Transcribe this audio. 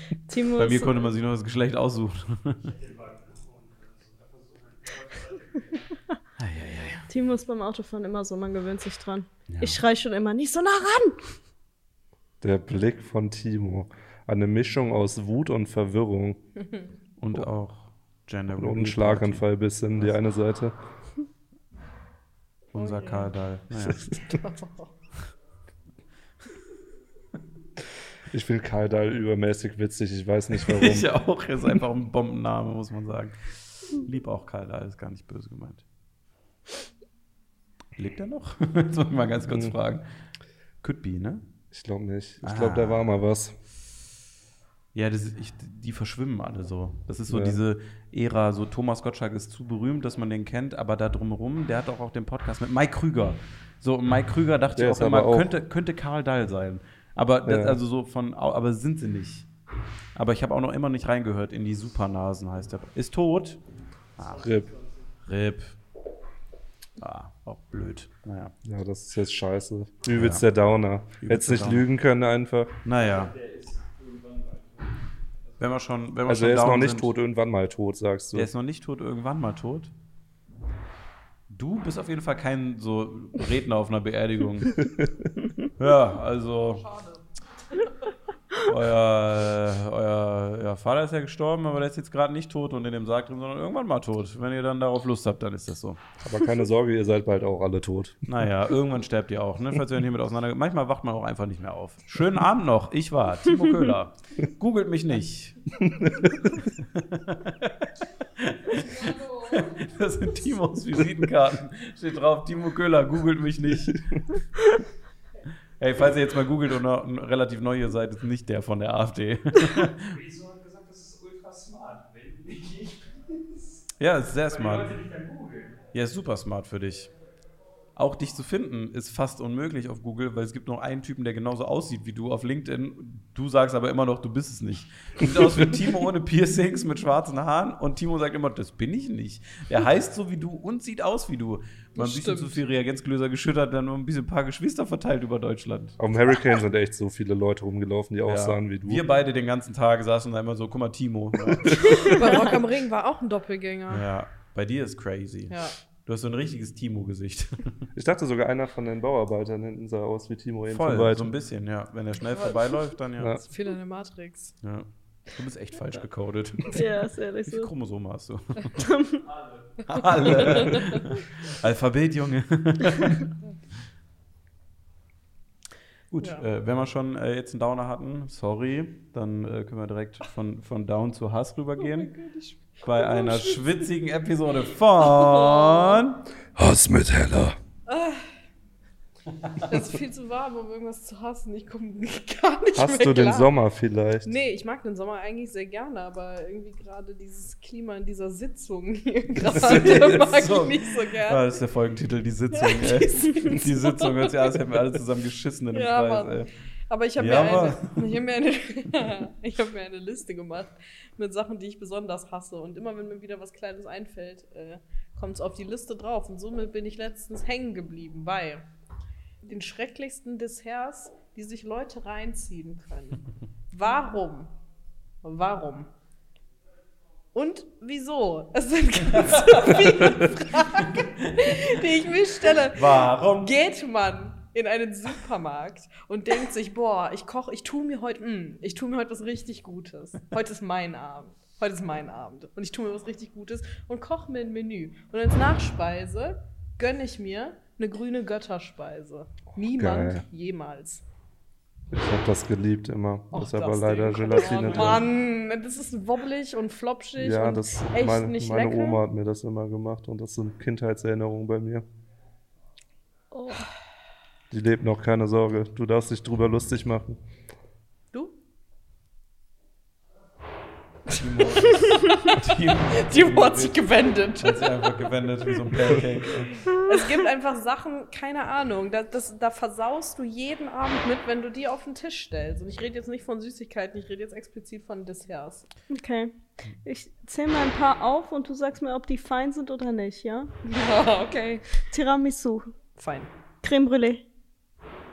Timo Bei mir konnte man sich nur das Geschlecht aussuchen. Timo ist beim Autofahren immer so, man gewöhnt sich dran. Ja. Ich schrei schon immer, nicht so nah ran! Der Blick von Timo. Eine Mischung aus Wut und Verwirrung. Und auch Gender Und ein Schlaganfall bis in die eine Seite. Unser Karl Dahl. Naja. Ich finde Karl Dahl übermäßig witzig. Ich weiß nicht warum. Ich auch. Ist einfach ein Bombenname, muss man sagen. Lieb auch Karl Dahl, ist gar nicht böse gemeint. Lebt er noch? Jetzt muss ich mal ganz kurz Mhm. fragen. Could be, ne? Ich glaube nicht. Ich Ah. glaube, da war mal was. Ja, das ich, die verschwimmen alle so. Das ist so Ja. diese Ära, so Thomas Gottschalk ist zu berühmt, dass man den kennt, aber da drumherum, der hat doch auch den Podcast mit Mike Krüger. So, Mike Krüger dachte Der ich auch immer, auch- könnte, könnte Karl Dahl sein. Aber das, Ja. also so von, aber sind sie nicht. Aber ich habe auch noch immer nicht reingehört in die Supernasen, heißt der. Ist tot. Rip. Rip. Ah, auch blöd. Naja. Ja, das ist jetzt scheiße. Übelst der Downer. Hättest nicht Downer. lügen können einfach. Naja. Wenn wir schon, wenn wir Also schon er ist noch nicht sind, tot, irgendwann mal tot, sagst du. Der ist noch nicht tot, irgendwann mal tot. Du bist auf jeden Fall kein so Redner auf einer Beerdigung. ja, also. Euer, äh, euer ja, Vater ist ja gestorben, aber der ist jetzt gerade nicht tot und in dem Sarg drin, sondern irgendwann mal tot. Wenn ihr dann darauf Lust habt, dann ist das so. Aber keine Sorge, ihr seid bald auch alle tot. Naja, irgendwann sterbt ihr auch, ne? Falls ihr hiermit auseinander. Manchmal wacht man auch einfach nicht mehr auf. Schönen Abend noch. Ich war Timo Köhler. Googelt mich nicht. Das sind Timos Visitenkarten. Steht drauf, Timo Köhler, googelt mich nicht. Hey, falls ihr jetzt mal googelt und noch relativ neu hier seid, ist nicht der von der AfD. Wieso hat gesagt, das ist ultra smart? Wenn nicht bist. Ja, ist sehr Weil die smart. Leute googeln. Ja, ist super smart für dich. Auch dich zu finden ist fast unmöglich auf Google, weil es gibt nur einen Typen, der genauso aussieht wie du auf LinkedIn. Du sagst aber immer noch, du bist es nicht. Sieht aus wie Timo ohne Piercings mit schwarzen Haaren und Timo sagt immer, das bin ich nicht. Der heißt so wie du und sieht aus wie du. Ein Das bisschen zu viel Reagenzgläser geschüttert, dann nur ein bisschen ein paar Geschwister verteilt über Deutschland. Auf dem Hurricane sind echt so viele Leute rumgelaufen, die aussahen wie du. Wir beide den ganzen Tag saßen da immer so, guck mal, Timo. Bei Rock am Ring war auch ein Doppelgänger. ja, bei dir ist crazy. Ja. Du hast so ein richtiges Timo-Gesicht. Ich dachte sogar, einer von den Bauarbeitern hinten sah aus wie Timo Voll, so ein bisschen, ja. Wenn er schnell vorbeiläuft, dann ja. Ja. Zu viel in der Matrix. Ja. Du bist echt falsch gecodet. Ja, ist ehrlich Wie viele so. Chromosome hast du? Alle. Alphabet, Junge. Gut, Ja. äh, wenn wir schon äh, jetzt einen Downer hatten, sorry, dann äh, können wir direkt von, von Down zu Hass rübergehen. bei einer schwitzigen Episode von. Hass mit Heller. Es ist viel zu warm, um irgendwas zu hassen. Ich komme gar nicht Hast mehr du den. Sommer vielleicht? Nee, ich mag den Sommer eigentlich sehr gerne, aber irgendwie gerade dieses Klima in dieser Sitzung hier gerade mag ich nicht so Ah, gerne. das ist der Folgentitel, die Sitzung, ey. die Sitzung. Die Sitzung, hört sich an, als hätten wir alle zusammen geschissen in einem Ja, Kreis, ey. Aber ich habe Ja, mir, hab mir, eine, ich hab mir eine Liste gemacht mit Sachen, die ich besonders hasse. Und immer wenn mir wieder was Kleines einfällt, äh, kommt es auf die Liste drauf. Und somit bin ich letztens hängen geblieben bei den schrecklichsten Desserts, die sich Leute reinziehen können. Warum? Warum? Und wieso? Es sind ganz so viele Fragen, die ich mir stelle. Warum? Geht man in einen Supermarkt und denkt sich, boah, ich koche, ich tue mir heute, mm, ich tue mir heute was richtig Gutes. Heute ist mein Abend. Heute ist mein Abend. Und ich tue mir was richtig Gutes und koche mir ein Menü. Und als Nachspeise gönne ich mir eine grüne Götterspeise. Niemand geil. jemals. Ich habe das geliebt immer. Och, ist aber leider Ding. Gelatine oh, drin. Mann, das ist wobbelig und flopschig Ja, und das echt mein, nicht meine lecker. Oma hat mir das immer gemacht und das sind Kindheitserinnerungen bei mir. Oh. Die lebt noch, keine Sorge. Du darfst dich drüber lustig machen. Du? Timo, Timo, Timo hat sich gewendet. hat sich einfach gewendet wie so ein Pancake. Es gibt einfach Sachen, keine Ahnung, da, das, da versaust du jeden Abend mit, wenn du die auf den Tisch stellst. Und ich rede jetzt nicht von Süßigkeiten, ich rede jetzt explizit von Desserts. Okay. Ich zähle mal ein paar auf und du sagst mir, ob die fein sind oder nicht, ja? Ja, okay. Tiramisu, Fein. Creme Brûlée.